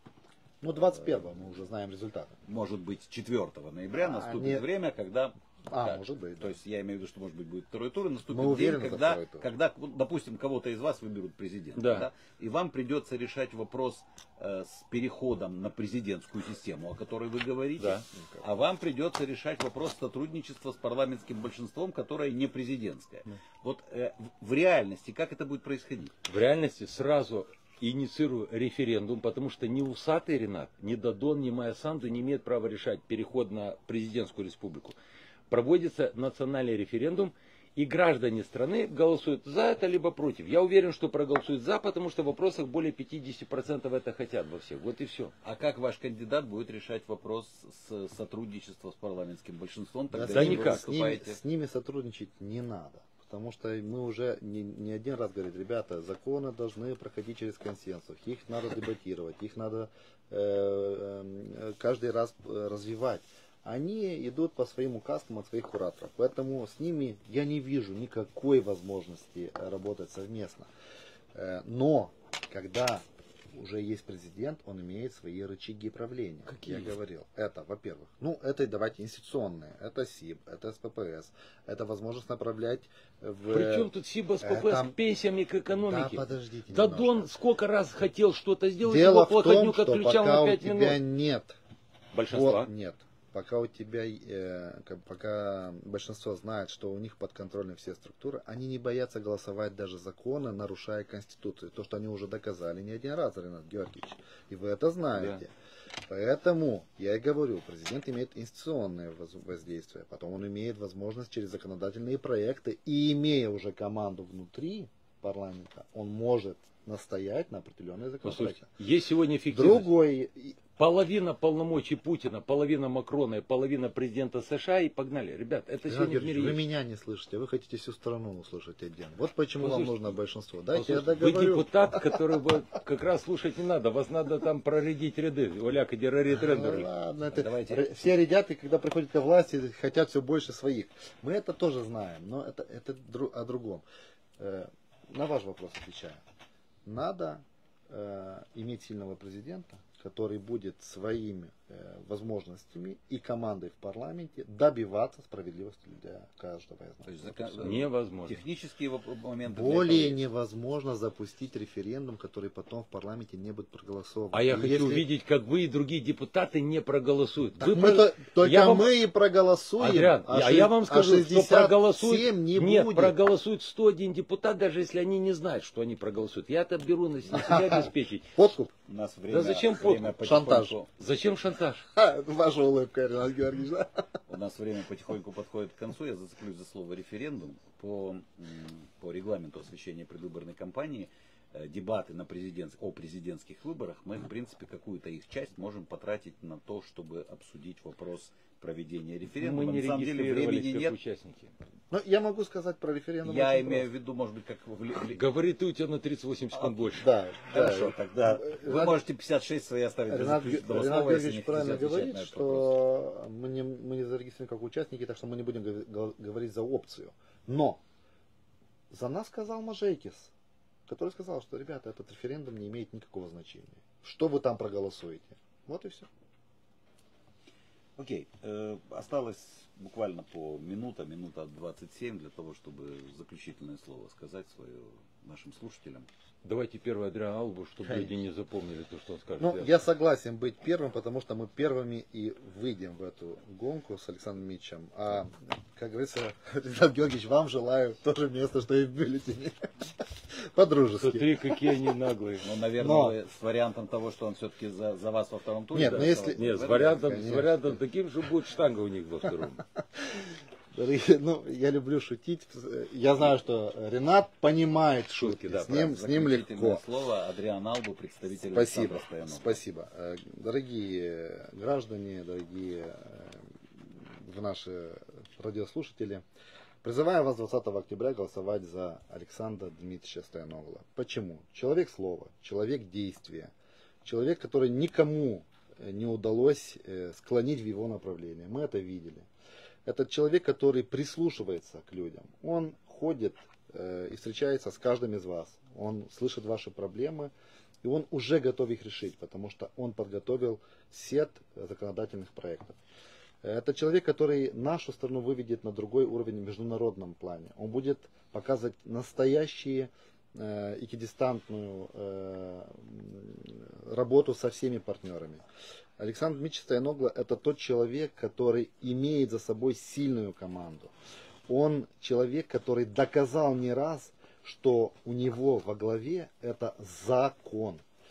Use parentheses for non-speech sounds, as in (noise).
Ну, 21 мы уже знаем результаты. может быть 4 ноября А, наступит нет. время, когда А, да, может быть, да. То есть я имею в виду, что может быть будет второй тур, и наступит Мы день, когда, тур. когда, допустим, кого-то из вас выберут президента, Да. и вам придется решать вопрос э, с переходом на президентскую систему, о которой вы говорите, Да. а вам придется решать вопрос сотрудничества с парламентским большинством, которое не президентское. Вот э, в- в реальности как это будет происходить? В реальности сразу инициирую референдум, потому что ни Усатый Ренат, ни Дадон, ни Майя Санду не имеют права решать переход на президентскую республику. Проводится национальный референдум, и граждане страны голосуют за это либо против. Я уверен, что проголосуют за, потому что в вопросах более 50% это хотят во всех. Вот и все. А как ваш кандидат будет решать вопрос с сотрудничества с парламентским большинством? Да, Тогда да с ними- никак. С ними, с ними сотрудничать не надо. Потому что мы уже не, не один раз говорили, ребята, законы должны проходить через консенсус, их надо дебатировать, их надо э, э, каждый раз э, развивать. Они идут по своим указкам от своих кураторов. Поэтому с ними я не вижу никакой возможности работать совместно. Э, Но когда уже есть президент, он имеет свои рычаги правления. Какие? Я говорил. Это, во-первых. Ну, это давайте институционные. Это СИБ, это СППС. Это возможность направлять в... Причем тут СИБА с э, ПП там- с пенсиями к Да, экономике? подождите Дадон немножко. сколько раз хотел что-то сделать, Дело его в том, что пока на у 5 тебя минут. нет Большинства. Вот, нет. Пока у тебя, э, пока большинство знает, что у них подконтрольны все структуры, они не боятся голосовать даже законы, нарушая Конституцию. То, что они уже доказали не один раз, Ренат Георгиевич. И вы это знаете. Поэтому я и говорю, президент имеет институционное воз- воздействие, потом он имеет возможность через законодательные проекты, и имея уже команду внутри парламента, он может настоять на определенные Послушайте, законопроекты. есть сегодня эффективность. Другой, Половина полномочий Путина, половина Макрона и половина президента США и погнали. Ребят, это Ренат сегодня в мире вы есть. меня не слышите, вы хотите всю страну услышать один. Вот почему вам Послушайте, нужно большинство. Дайте я Послушайте, Вы договорю. депутат, который вы как раз слушать не надо. Вас надо там проредить ряды. Оляк, иди рарит Ну, рендеры. ладно, это Давайте. р- все ребята, и когда приходят ко власти, хотят все больше своих. Мы это тоже знаем, но это, это о другом. Э, на ваш вопрос отвечаю. Надо э, иметь сильного президента, который будет своими возможностями и командой в парламенте добиваться справедливости для каждого из нас. То есть всё. Невозможно. Технические моменты. Более невозможно запустить референдум, который потом в парламенте не будет проголосован. А я И хочу если- увидеть, как вы и другие депутаты не проголосуют. Так Вы мы про- то- только Я вам- мы и проголосуем. Адриан, а, ши- я вам а скажу, что 67 проголосует, не нет, будет. проголосует 101 депутат, даже если они не знают, что они проголосуют. Я это беру на себя обеспечить. Подкуп. У нас время, зачем время подкуп? Шантаж. Зачем шантаж? Ха, (laughs) Ваша улыбка, Ренат Георгиевич. да? У нас время потихоньку подходит к концу. Я зацеплюсь за слово референдум. По, по регламенту освещения предвыборной кампании дебаты на президент, о президентских выборах, мы, в принципе, какую-то их часть можем потратить на то, чтобы обсудить вопрос проведения референдума. Мы не на самом деле времени как нет. участники. Ну, я могу сказать про референдум. Я имею в виду, может быть, как Говори ты, у тебя на 38 секунд больше. Да, Хорошо, да. тогда вы Ренат- можете 56 свои оставить для Ренат, Ренат Георгиевич правильно говорит, что мы не, мы не зарегистрированы как участники, так что мы не будем гов- гов- говорить за опцию. Но за нас сказал Мажейкис, который сказал, что, ребята, этот референдум не имеет никакого значения. Что вы там проголосуете? Вот и все. Окей, э, осталось буквально по минута, минута 27 для того, чтобы заключительное слово сказать свое нашим слушателям. Давайте первый Адриан Албу, чтобы Конечно. люди не запомнили то, что он скажет. Ну, я согласен быть первым, потому что мы первыми и выйдем в эту гонку с Александром Митчем. А, как говорится, (laughs) Ренат Георгиевич, вам желаю то же место, что и в бюллетене. (laughs) По-дружески. Смотри, какие они наглые. Ну, наверное, Но- вы с вариантом того, что он все-таки за, за вас во втором туре. Нет, да, ну, если- Нет, с вариантом, с вариантом таким же будет штанга у них во втором. (laughs) Дорогие, ну, я люблю шутить. Я знаю, что Ренат понимает шутки. Шутки, да, с ним, с ним легко. слово Адриан Албу, представитель Спасибо. Спасибо. Э, Дорогие граждане, дорогие э, в наши радиослушатели, призываю вас 20 октября голосовать за Александра Дмитриевича Стояногла. Почему? Человек слова, человек действия, человек, который никому э, не удалось склонить в его направление. Мы это видели. Это человек, который прислушивается к людям. Он ходит э, и встречается с каждым из вас. Он слышит ваши проблемы, и он уже готов их решить, потому что он подготовил сет законодательных проектов. Это человек, который нашу страну выведет на другой уровень в международном плане. Он будет показывать настоящие э, эквидистантную э, работу со всеми партнерами. Александр Дмитриевич Стояногло это тот человек, который имеет за собой сильную команду. Он человек, который доказал не раз, что у него во главе это закон.